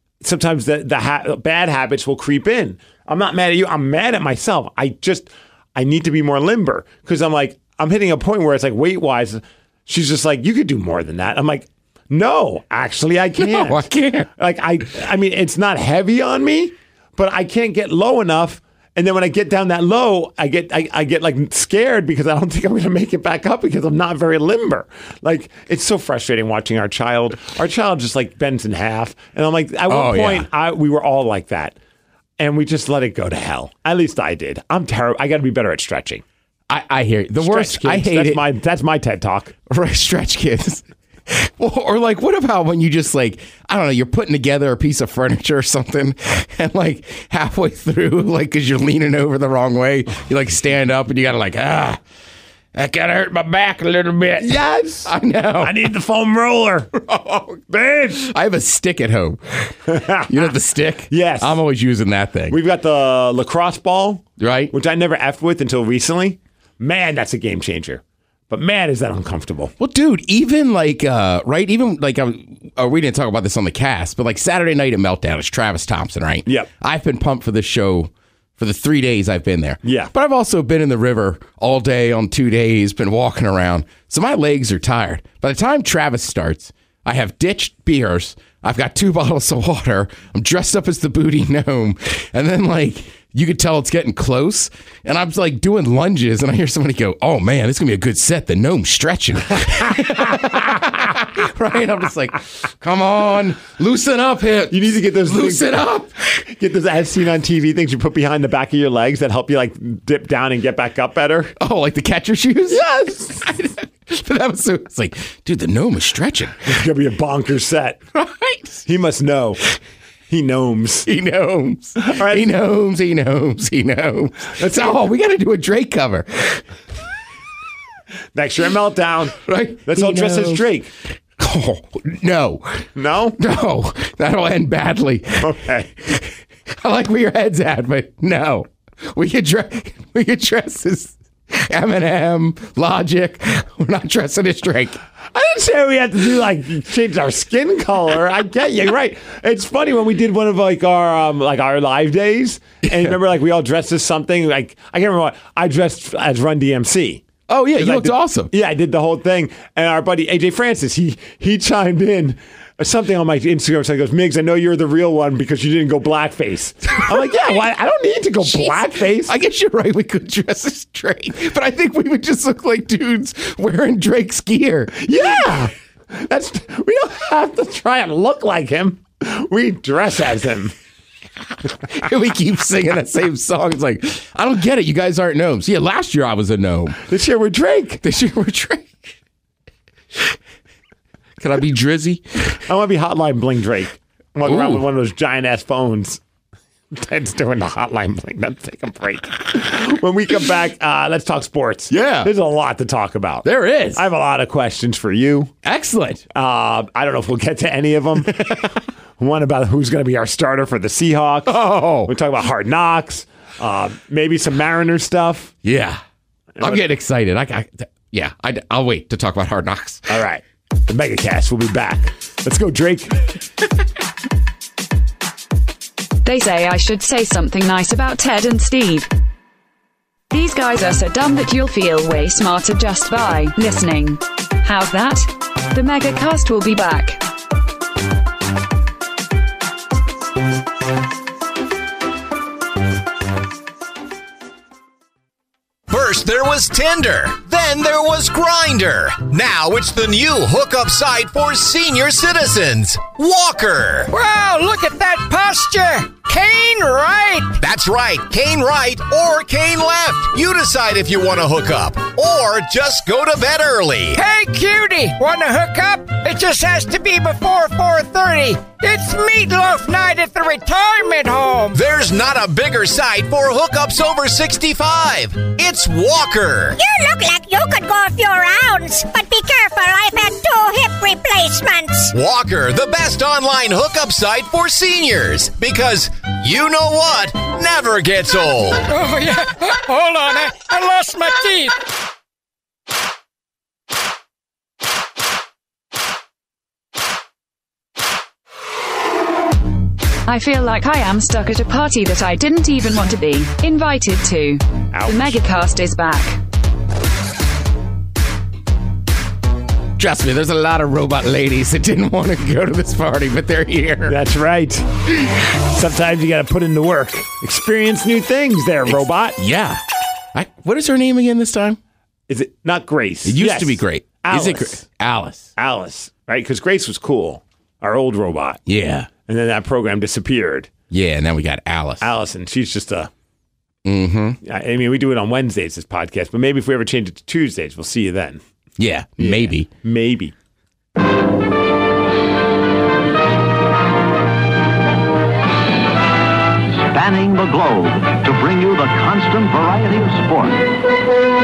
sometimes the the ha- bad habits will creep in. I'm not mad at you. I'm mad at myself. I just I need to be more limber because I'm like I'm hitting a point where it's like weight wise. She's just like you could do more than that. I'm like no, actually I can't. No, I can't. Like I I mean it's not heavy on me, but I can't get low enough. And then when I get down that low, I get I, I get like scared because I don't think I'm going to make it back up because I'm not very limber. Like it's so frustrating watching our child. Our child just like bends in half, and I'm like, at one Oh, point, yeah. I we were all like that, and we just let it go to hell. At least I did. I'm terrible. I got to be better at stretching. I, I hear you. the worst. Stretch I hate that's it. My that's my TED talk. Right, stretch kids. Well, or like, what about when you just like, I don't know, you're putting together a piece of furniture or something, and like halfway through, like, because you're leaning over the wrong way, you like stand up and you gotta like, ah, that kind of hurt my back a little bit. Yes. I know. I need the foam roller. oh, bitch. I have a stick at home. You know the stick? Yes. I'm always using that thing. We've got the lacrosse ball, right? which I never effed with until recently. Man, that's a game changer. But man, is that uncomfortable. Well, dude, even like, uh, right? Even like, um, uh, we didn't talk about this on the cast, but like Saturday night at Meltdown, it's Travis Thompson, right? Yep. I've been pumped for this show for the three days I've been there. Yeah. But I've also been in the river all day on two days, been walking around. So my legs are tired. By the time Travis starts, I have ditched beers. I've got two bottles of water. I'm dressed up as the booty gnome. And then, like, you could tell it's getting close. And I'm like doing lunges, and I hear somebody go, Oh man, this is gonna be a good set. The gnome's stretching. right? I'm just like, Come on, loosen up, hip. You need to get those loosen things- up. Get those as seen on TV things you put behind the back of your legs that help you like dip down and get back up better. Oh, like the catcher shoes? Yes. but that was so, it's like, dude, the gnome is stretching. It's gonna be a bonker set. Right? He must know. He gnomes. He gnomes. right. He gnomes. He gnomes. He knows. That's all. Oh, we got to do a Drake cover, Next year, meltdown. right? Let's all dress as. Drake. Oh, no, No. no, that'll end badly. Okay. I like where your head's at, but no, we could dress. We could dress as Eminem, Logic. We're not dressing as Drake. I didn't say we had to do like change our skin color. I get you, right? It's funny when we did one of like our um, like our live days, and remember like we all dressed as something. Like I can't remember what I dressed as Run DMC. Oh yeah, you I looked did- awesome. Yeah, I did the whole thing, and our buddy AJ Francis he he chimed in. Something on my Instagram so he goes, Migs, I know you're the real one because you didn't go blackface. I'm like, yeah, why? I don't need to go blackface. I guess you're right. We could dress as Drake, but I think we would just look like dudes wearing Drake's gear. Yeah. That's we don't have to try and look like him. We dress as him. And we keep singing that same song. It's like, I don't get it. You guys aren't gnomes. Yeah, last year I was a gnome. This year we're Drake. This year we're Drake. Can I be Drizzy? I want to be Hotline Bling Drake. Walk around Ooh. with one of those giant ass phones. Ted's doing the Hotline Bling. Let's take a break. when we come back, uh, let's talk sports. Yeah. There's a lot to talk about. There is. I have a lot of questions for you. Excellent. Uh, I don't know if we'll get to any of them. One about who's going to be our starter for the Seahawks. Oh. We talk about hard knocks. Uh, maybe some Mariner stuff. Yeah. I'm getting excited. I, I yeah, I, I'll wait to talk about Hard Knocks. All right. The Megacast will be back. Let's go, Drake. They say I should say something nice about Ted and Steve. These guys are so dumb that you'll feel way smarter just by listening. How's that? The Megacast will be back. First there was Tinder, then there was Grindr. Now it's the new hookup site for senior citizens, Walker. Wow, look at that posture! Kane right! That's right, Kane right or Kane left. You decide if you want to hook up or just go to bed early. Hey cutie, wanna hook up? It just has to be before 4.30. It's meatloaf night at the retirement home! There's not a bigger site for hookups over 65. It's Walker. You look like you could go a few rounds, but be careful, I've had two hip replacements. Walker, the best online hookup site for seniors. Because you know what never gets old. Oh yeah, hold on, I, I lost my teeth. I feel like I am stuck at a party that I didn't even want to be invited to. Ouch. The Megacast is back. Trust me, there's a lot of robot ladies that didn't want to go to this party, but they're here. That's right. Sometimes you got to put in the work. Experience new things there, robot. Yeah. I, what is her name again this time? Is it not Grace? It used Yes. to be great. Alice. Is it Gra- Alice? Alice, right? Because Grace was cool, our old robot. Yeah. And then that program disappeared. Yeah, and then we got Alice. Allison, she's just a. Mm-hmm. I mean, we do it on Wednesdays, this podcast, but maybe if we ever change it to Tuesdays, we'll see you then. yeah, maybe. Maybe. spanning the globe to bring you the constant variety of sport,